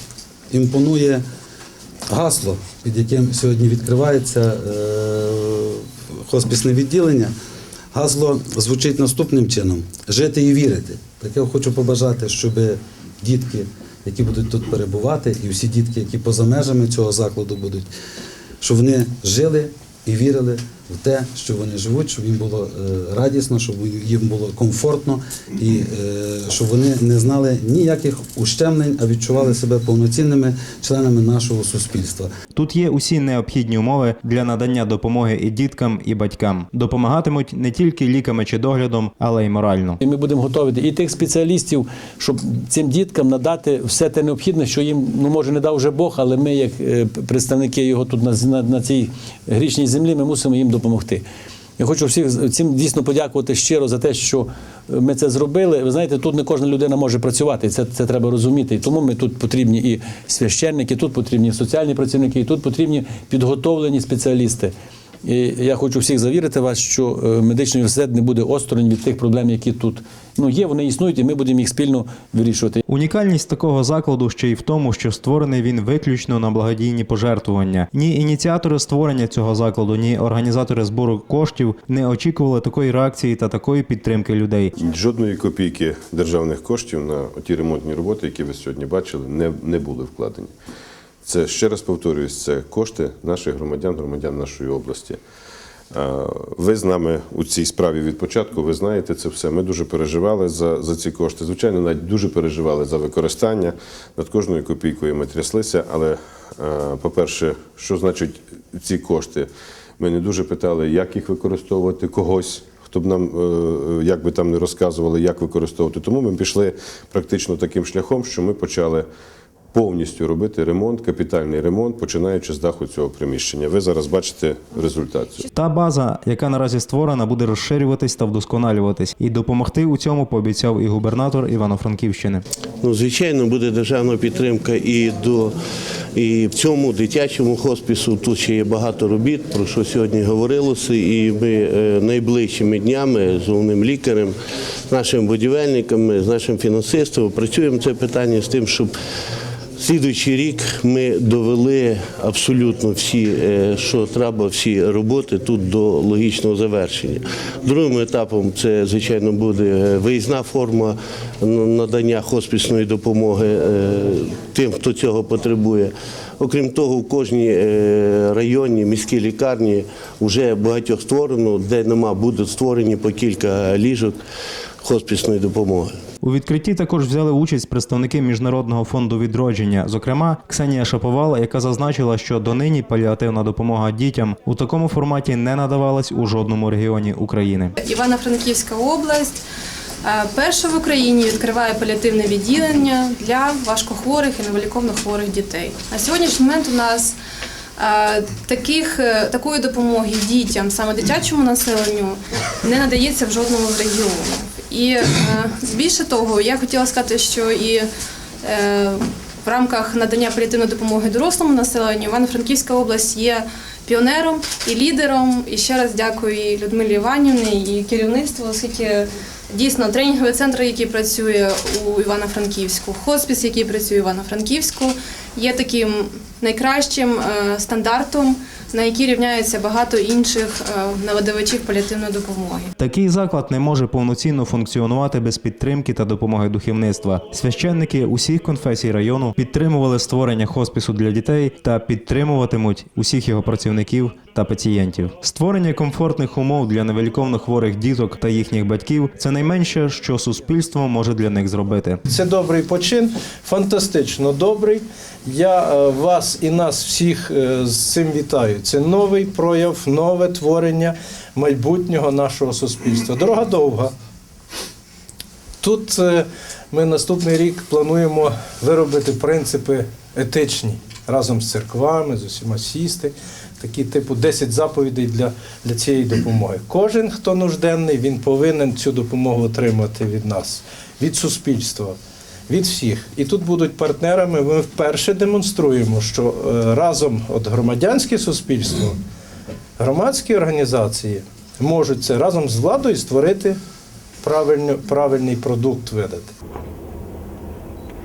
імпонує гасло, під яким сьогодні відкривається е, хоспісне відділення. Гасло звучить наступним чином: жити і вірити. Так я хочу побажати, щоб дітки, які будуть тут перебувати, і всі дітки, які поза межами цього закладу будуть, щоб вони жили і вірили в те, що вони живуть, щоб їм було е, радісно, щоб їм було комфортно, і е, щоб вони не знали ніяких ущемлень, а відчували себе повноцінними членами нашого суспільства. Тут є усі необхідні умови для надання допомоги і діткам, і батькам. Допомагатимуть не тільки ліками чи доглядом, але й морально. І ми будемо готові і тих спеціалістів, щоб цим діткам надати все те необхідне, що їм ну може не дав вже Бог, але ми, як е, представники його тут на, на, на цій грішній землі, ми мусимо їм допомогти. Я хочу всіх цим дійсно подякувати щиро за те, що ми це зробили. Ви знаєте, тут не кожна людина може працювати, це, це треба розуміти. І тому ми тут потрібні і священники, тут потрібні соціальні працівники, і тут потрібні підготовлені спеціалісти. І я хочу всіх завірити вас, що е, медичний університет не буде осторонь від тих проблем, які тут ну є. Вони існують, і ми будемо їх спільно вирішувати. Унікальність такого закладу ще й в тому, що створений він виключно на благодійні пожертвування. Ні ініціатори створення цього закладу, ні організатори збору коштів не очікували такої реакції та такої підтримки людей. Жодної копійки державних коштів на ті ремонтні роботи, які ви сьогодні бачили, не, не були вкладені. Це ще раз повторююсь, це кошти наших громадян, громадян нашої області. Ви з нами у цій справі від початку, ви знаєте це все. Ми дуже переживали за, за ці кошти. Звичайно, навіть дуже переживали за використання. Над кожною копійкою ми тряслися. Але, по-перше, що значить ці кошти? Ми не дуже питали, як їх використовувати когось. Хто б нам, е, як би там не розказували, як використовувати. Тому ми пішли практично таким шляхом, що ми почали повністю робити ремонт, капітальний ремонт, починаючи з даху цього приміщення. Ви зараз бачите результат. Та база, яка наразі створена, буде розширюватись та вдосконалюватись, і допомогти у цьому пообіцяв і губернатор Івано-Франківщини. Ну, звичайно, буде державна підтримка і до і в цьому дитячому хоспісу. Тут ще є багато робіт, про що сьогодні говорилося. І ми е, найближчими днями з головним лікарем, з нашими будівельниками, з нашим фінансистом працюємо це питання з тим, щоб. Слідуючий рік ми довели абсолютно всі, е, що треба, всі роботи тут до логічного завершення. Другим етапом це, звичайно, буде е, виїзна форма надання хоспісної допомоги е, тим, хто цього потребує. Окрім того, в кожній районній міській лікарні вже багатьох створено, де нема, будуть створені по кілька ліжок хоспісної допомоги. У відкритті також взяли участь представники міжнародного фонду відродження, зокрема Ксенія Шаповал, яка зазначила, що донині паліативна допомога дітям у такому форматі не надавалась у жодному регіоні України. Івано-Франківська область е, перша в Україні відкриває паліативне відділення для важкохворих і невиліковно хворих дітей. На сьогоднішній момент у нас е, таких, е, такої допомоги дітям, саме дитячому населенню, не надається в жодному з регіонів. І е, більше того, я хотіла сказати, що і е, в рамках надання паліативної допомоги дорослому населенню Івано-Франківська область є піонером і лідером. І ще раз дякую і Людмилі Іванівні, і керівництву, оскільки дійсно тренінговий центр, який працює у Івано-Франківську, хоспіс, який працює у Івано-Франківську, є таким найкращим е, стандартом, на які рівняється багато інших е, надавачів паліативної допомоги. Такий заклад не може повноцінно функціонувати без підтримки та допомоги духовництва. Священники усіх конфесій району підтримували створення хоспісу для дітей та підтримуватимуть усіх його працівників та пацієнтів. Створення комфортних умов для невиліковно хворих діток та їхніх батьків це найменше, що суспільство може для них зробити. Це добрий почин, фантастично добрий. Я е, вас і нас всіх е, з цим вітаю. Це новий прояв, нове творення майбутнього нашого суспільства. Дорога довга. Тут е, ми наступний рік плануємо виробити принципи етичні разом з церквами, з усіма сісти такі типу 10 заповідей для, для цієї допомоги. Кожен, хто нужденний, він повинен цю допомогу отримати від нас, від суспільства. Від всіх. І тут будуть партнерами. Ми вперше демонструємо, що е, разом от громадянське суспільство, громадські організації можуть це разом з владою створити правильний продукт видати.